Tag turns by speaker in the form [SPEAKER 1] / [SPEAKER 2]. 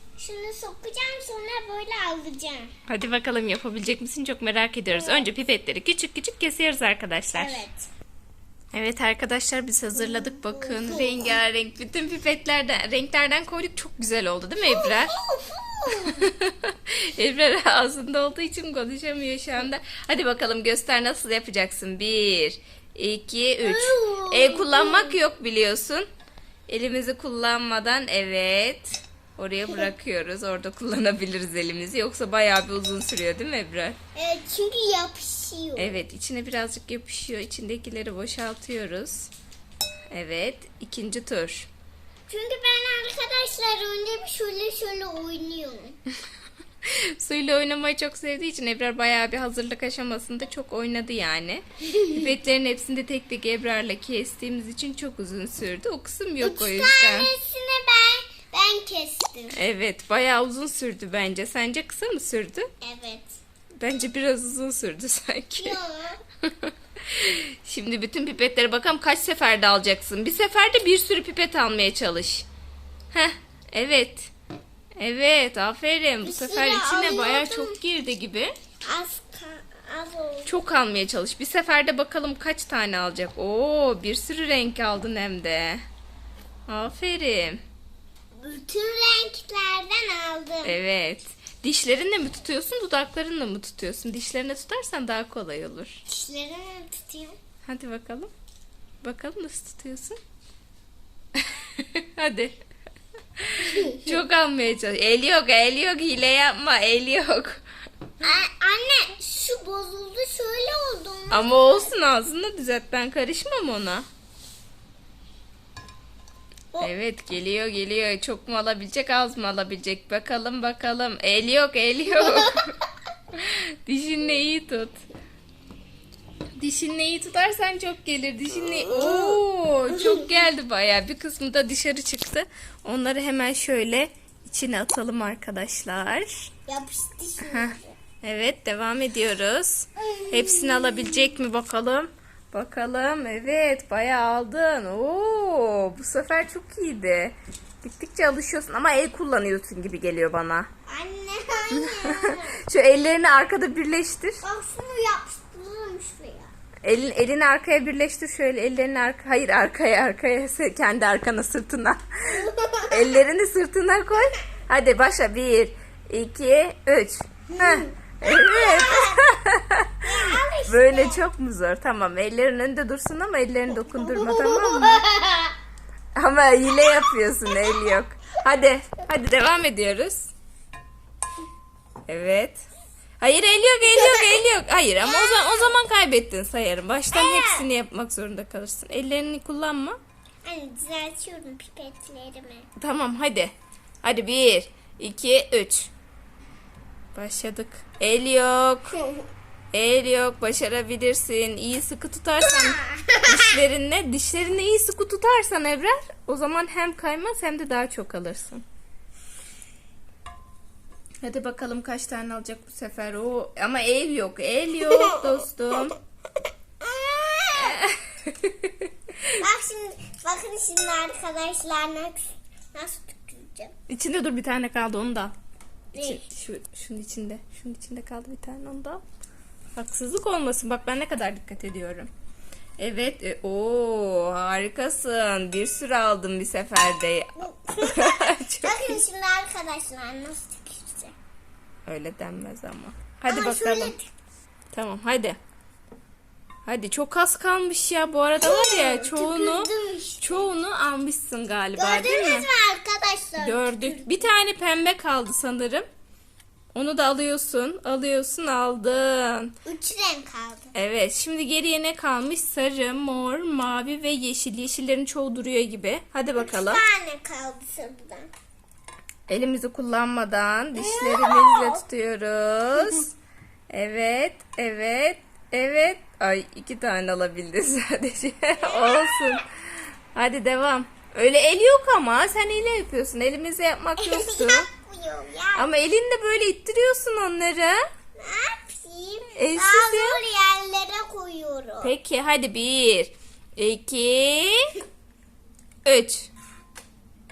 [SPEAKER 1] Şunu sokacağım sonra böyle alacağım.
[SPEAKER 2] Hadi bakalım yapabilecek misin? Çok merak ediyoruz. Önce pipetleri küçük küçük kesiyoruz arkadaşlar.
[SPEAKER 1] Evet.
[SPEAKER 2] Evet arkadaşlar biz hazırladık. Bakın rengarenk bütün pipetlerden renklerden koyduk. Çok güzel oldu değil mi Ebrar? Ebrar ağzında olduğu için konuşamıyor şu anda. Hadi bakalım göster nasıl yapacaksın. Bir, iki, üç. El kullanmak yok biliyorsun. Elimizi kullanmadan evet. Oraya bırakıyoruz. Orada kullanabiliriz elimizi. Yoksa bayağı bir uzun sürüyor değil mi Ebrar?
[SPEAKER 1] Evet çünkü yapışıyor.
[SPEAKER 2] Evet içine birazcık yapışıyor. İçindekileri boşaltıyoruz. Evet ikinci tur.
[SPEAKER 1] Çünkü ben arkadaşlar önce bir şöyle şöyle oynuyorum.
[SPEAKER 2] Suyla oynamayı çok sevdiği için Ebrar bayağı bir hazırlık aşamasında çok oynadı yani. Pipetlerin hepsini de tek tek Ebrar'la kestiğimiz için çok uzun sürdü. O kısım yok o
[SPEAKER 1] Üç
[SPEAKER 2] yüzden.
[SPEAKER 1] tanesini kestim.
[SPEAKER 2] Evet bayağı uzun sürdü bence. Sence kısa mı sürdü?
[SPEAKER 1] Evet.
[SPEAKER 2] Bence biraz uzun sürdü sanki.
[SPEAKER 1] Yok.
[SPEAKER 2] Şimdi bütün pipetlere bakalım kaç seferde alacaksın. Bir seferde bir sürü pipet almaya çalış. Heh, evet. Evet, aferin. Bu
[SPEAKER 1] Bir
[SPEAKER 2] sefer
[SPEAKER 1] sürü
[SPEAKER 2] içine bayağı çok girdi gibi.
[SPEAKER 1] Az ka- az oldu.
[SPEAKER 2] Çok almaya çalış. Bir seferde bakalım kaç tane alacak. Oo, bir sürü renk aldın hem de. Aferin.
[SPEAKER 1] Bütün renklerden aldım.
[SPEAKER 2] Evet. Dişlerinle mi tutuyorsun, dudaklarınla mı tutuyorsun? Dişlerine tutarsan daha kolay olur.
[SPEAKER 1] Dişlerimi tutayım.
[SPEAKER 2] Hadi bakalım. Bakalım nasıl tutuyorsun? Hadi. Çok almaya çalış. El yok, el yok. Hile yapma, el yok.
[SPEAKER 1] A- anne şu bozuldu şöyle oldu.
[SPEAKER 2] Ama olsun ağzını düzelt. Ben karışmam ona. Evet geliyor geliyor. Çok mu alabilecek az mı alabilecek? Bakalım bakalım. El yok el yok. Dişinle iyi tut. Dişinle iyi tutarsan çok gelir. Dişinle... Oo, çok geldi bayağı. Bir kısmı da dışarı çıktı. Onları hemen şöyle içine atalım arkadaşlar.
[SPEAKER 1] Yapıştı şimdi.
[SPEAKER 2] Evet devam ediyoruz. Hepsini alabilecek mi bakalım? Bakalım evet bayağı aldın. Oo bu sefer çok iyiydi. Gittikçe alışıyorsun ama el kullanıyorsun gibi geliyor bana.
[SPEAKER 1] Anne anne.
[SPEAKER 2] Şu ellerini arkada birleştir.
[SPEAKER 1] Bak şunu yapıştırırım şuraya.
[SPEAKER 2] Elin, elini arkaya birleştir şöyle ellerini arka hayır arkaya arkaya kendi arkana sırtına. ellerini sırtına koy. Hadi başla bir iki üç. Heh, Evet. Böyle çok mu zor? Tamam ellerin önünde dursun ama ellerini dokundurma tamam mı? Ama hile yapıyorsun el yok. Hadi hadi devam ediyoruz. Evet. Hayır el yok el yok el yok. Hayır ama o zaman, o zaman kaybettin sayarım. Baştan hepsini yapmak zorunda kalırsın. Ellerini kullanma.
[SPEAKER 1] Anne düzeltiyorum pipetlerimi.
[SPEAKER 2] Tamam hadi. Hadi bir, iki, üç. Başladık. El yok. El yok. Başarabilirsin. İyi sıkı tutarsan dişlerinle, dişlerinle iyi sıkı tutarsan Evrer o zaman hem kaymaz hem de daha çok alırsın. Hadi bakalım kaç tane alacak bu sefer. O ama el yok. El yok dostum.
[SPEAKER 1] Bak şimdi bakın şimdi arkadaşlar nasıl, nasıl tüküreceğim.
[SPEAKER 2] İçinde dur bir tane kaldı onu da. al.
[SPEAKER 1] Ne?
[SPEAKER 2] İçi- şu, şunun içinde. Şunun içinde kaldı bir tane onu da. Haksızlık olmasın. Bak ben ne kadar dikkat ediyorum. Evet. E, oo harikasın. Bir sürü aldım bir seferde.
[SPEAKER 1] Bakın şimdi arkadaşlar nasıl tüküreceğim.
[SPEAKER 2] Öyle denmez ama. Hadi
[SPEAKER 1] Ama şöyle
[SPEAKER 2] bakalım. Tamam hadi. Hadi çok az kalmış ya. Bu arada var ya çoğunu
[SPEAKER 1] işte.
[SPEAKER 2] çoğunu almışsın galiba değil
[SPEAKER 1] Gördünüz
[SPEAKER 2] mi?
[SPEAKER 1] mü arkadaşlar?
[SPEAKER 2] Gördük. Bir tane pembe kaldı sanırım. Onu da alıyorsun. Alıyorsun aldın.
[SPEAKER 1] Üç renk kaldı.
[SPEAKER 2] Evet şimdi geriye ne kalmış? Sarı, mor, mavi ve yeşil. Yeşillerin çoğu duruyor gibi. Hadi bakalım.
[SPEAKER 1] Bir tane kaldı sarıdan.
[SPEAKER 2] Elimizi kullanmadan dişlerimizle tutuyoruz. Evet, evet, evet. Ay iki tane alabildin sadece. Olsun. Hadi devam. Öyle el yok ama sen hile yapıyorsun. Elimizle yapmak yoktu.
[SPEAKER 1] Yapmıyorum ya.
[SPEAKER 2] ama elinle böyle ittiriyorsun onları.
[SPEAKER 1] Ne yapayım?
[SPEAKER 2] Elsiz
[SPEAKER 1] Daha
[SPEAKER 2] ya.
[SPEAKER 1] zor yerlere koyuyorum.
[SPEAKER 2] Peki hadi bir, iki, üç.